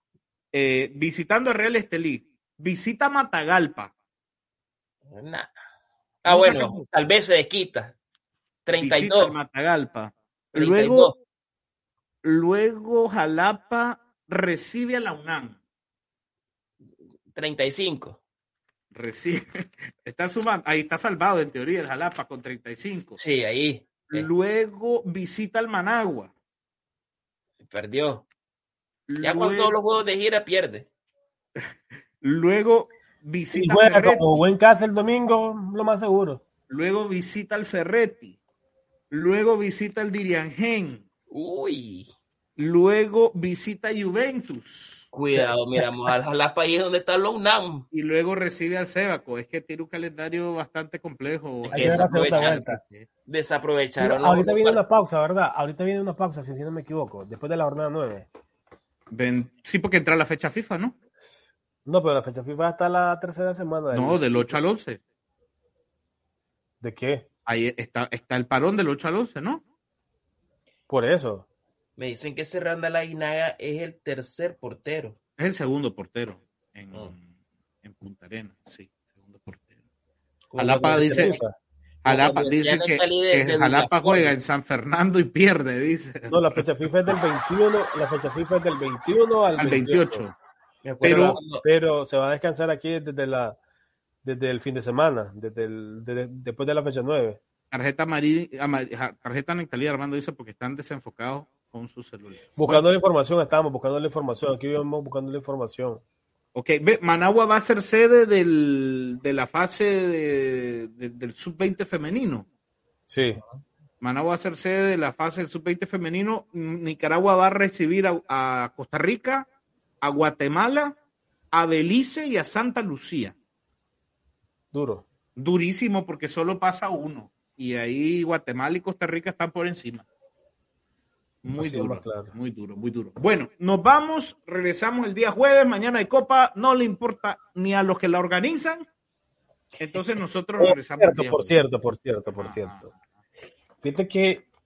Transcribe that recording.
Eh, visitando al Real Estelí. Visita Matagalpa. nah. Ah, No bueno, tal vez se desquita. Visita 32. al Matagalpa. 32. Luego, luego Jalapa recibe a la UNAM. 35. Recibe. Está sumando. Ahí está salvado en teoría el Jalapa con 35. Sí, ahí. eh, Luego visita al Managua. perdió. Ya con Luego, todos los juegos de gira pierde. luego Si visita juega Ferretti. como buen casa el domingo, lo más seguro. Luego visita al Ferretti. Luego visita al Diriangén. Uy. Luego visita a Juventus. Cuidado, miramos al Jalapa ahí es donde está los UNAM. Y luego recibe al Sébaco. Es que tiene un calendario bastante complejo. Hay que la vuelta. Desaprovecharon. ahorita viene una pausa, ¿verdad? Ahorita viene una pausa, si si no me equivoco, después de la jornada 9. Ven- Sí, porque entra la fecha FIFA, ¿no? No, pero la fecha FIFA hasta la tercera semana. del- No, del 8 al 11. ¿De qué? Ahí está, está el parón del 8 al 11, ¿no? Por eso. Me dicen que ese Randall Aguinaga es el tercer portero. Es el segundo portero en, Oh. en Punta Arenas, sí, segundo portero. Jalapa dice- Jalapa dice que, Jalapa juega en San Fernando y pierde, dice. No, la fecha FIFA es del 21, la fecha FIFA es del 21 al, al 28. me acuerdo Pero- Pero se va a descansar aquí desde la desde el fin de semana, desde el, desde- después de la fecha 9. Tarjeta amarilla, tarjeta Nectalía Armando dice porque están desenfocados con su celular. Buscando la información, estábamos buscando la información. Aquí vamos buscando la información. Ok, Managua va a ser sede del, de la fase de- de- del sub-20 femenino. Sí. Managua va a ser sede de la fase del sub-20 femenino. Nicaragua va a recibir a, a Costa Rica, a Guatemala, a Belice y a Santa Lucía. Duro. Durísimo porque solo pasa uno. Y ahí Guatemala y Costa Rica están por encima. Muy Así duro, claro. muy duro, muy duro. Bueno, nos vamos, regresamos el día jueves, mañana hay copa, no le importa ni a los que la organizan. Entonces nosotros Por regresamos. el cierto, día por jueves. cierto, por cierto, por Ah. cierto. Fíjate que